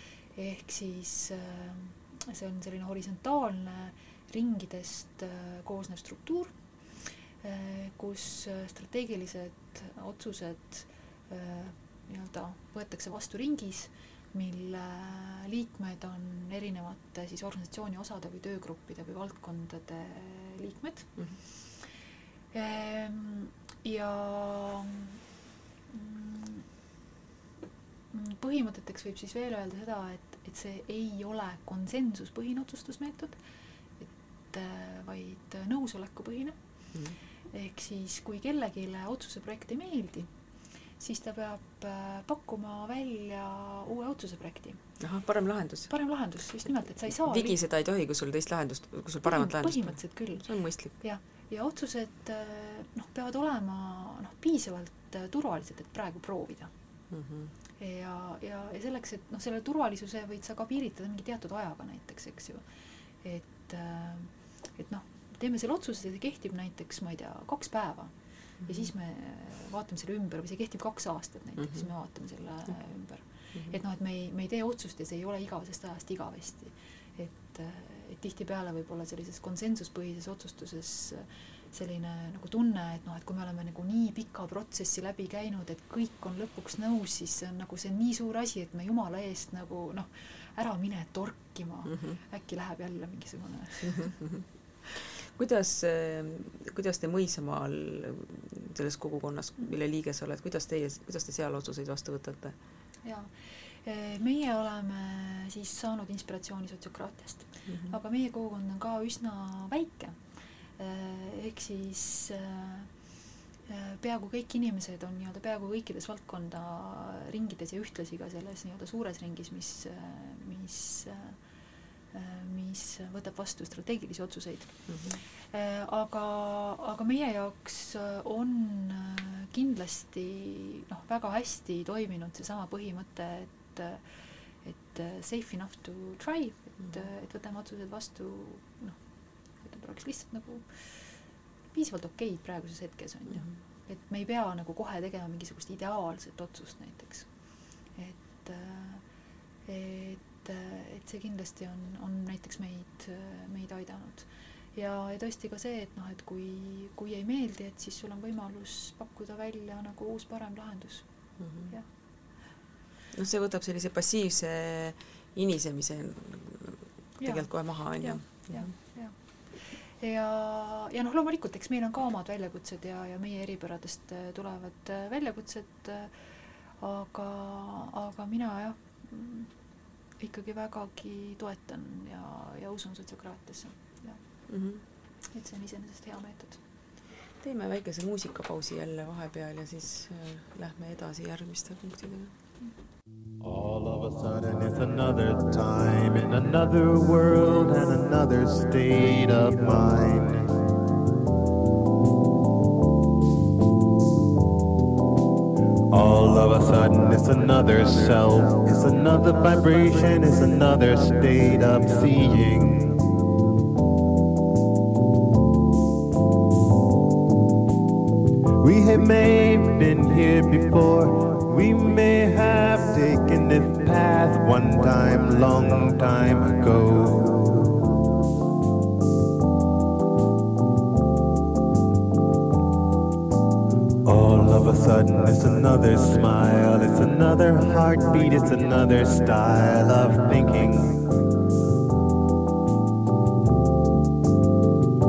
ehk siis see on selline horisontaalne ringidest koosnev struktuur, kus strateegilised otsused nii-öelda võetakse vastu ringis, mille liikmed on erinevate siis organisatsiooni osade või töögruppide või valdkondade liikmed mm. -hmm ja mm, põhimõteteks võib siis veel öelda seda, et, et see ei ole konsensuspõhine otsustusmeetod, et äh, vaid nõusolekupõhine mm.. ehk siis, kui kellelegi otsuse projekt ei meeldi, siis ta peab äh, pakkuma välja uue otsuse projekti. ahah, parem lahendus. parem lahendus, just nimelt, et sa ei saa vigiseda ei tohi, kui sul teist lahendust, kui sul paremat lahendust põhimõtteliselt küll. see on mõistlik. jah ja otsused noh, peavad olema noh, piisavalt äh, turvalised, et praegu proovida mm. -hmm. ja, ja, ja selleks, et noh, selle turvalisuse võid sa ka piiritleda mingi teatud ajaga näiteks, eks ju. et, äh, et noh, teeme selle otsuse, see kehtib näiteks, ma ei tea, kaks päeva mm -hmm. ja siis me vaatame selle ümber või see kehtib kaks aastat näiteks mm, -hmm. siis me vaatame selle -hmm. ümber mm. -hmm. et noh, et me ei, me ei tee otsust ja see ei ole igavesest ajast igavesti. et, et tihtipeale võib-olla sellises konsensuspõhises otsustuses äh, selline nagu tunne, et noh, et kui me oleme nagu nii pika protsessi läbi käinud, et kõik on lõpuks nõus, siis see on nagu see on nii suur asi, et me jumala eest nagu noh, ära mine torkima mm, -hmm. äkki läheb jälle mingisugune kuidas, kuidas te Mõisamaal selles kogukonnas, mille liige sa oled, kuidas teie, kuidas te seal otsuseid vastu võtate? jaa, meie oleme siis saanud inspiratsiooni sotsiokraatiast mm, -hmm. aga meie kogukond on ka üsna väike. ehk siis peaaegu kõik inimesed on nii-öelda peaaegu kõikides valdkonda ringides ja ühtlasi ka selles nii-öelda suures ringis, mis, mis mis võtab vastu strateegilisi otsuseid mm. -hmm. aga, aga meie jaoks on kindlasti noh, väga hästi toiminud seesama põhimõte, et et safe enough to try, et -hmm. et võtame otsused vastu noh, et need oleks lihtsalt nagu piisavalt okeid praeguses hetkes, on ju. Mhm. et me ei pea nagu kohe tegema mingisugust ideaalset otsust näiteks. et, et et, et see kindlasti on, on näiteks meid, meid aidanud. ja, ja tõesti ka see, et noh, et kui, kui ei meeldi, et siis sul on võimalus pakkuda välja nagu uus parem lahendus mm, -hmm. jah. Noh, see võtab sellise passiivse inisemise tegelikult kohe maha, on ju. jah, jah, jah ja, ja noh, loomulikult, eks meil on ka omad väljakutsed ja, ja meie eripäradest tulevad väljakutsed, aga, aga mina jah, ikkagi vägagi toetan ja, ja usun sotsiokraatiasse, jah mm. -hmm. et see on iseenesest hea meetod. teeme väikese muusikapausi jälle vahepeal ja siis äh, lähme edasi järgmiste punktidega. All of a sudden it's another time in another world and another state of mind. All of a sudden, it's another self, it's another vibration, it's another state of seeing. We have may been here before, we may one time, long time ago. All of a sudden it's another smile, it's another heartbeat, it's another style of thinking.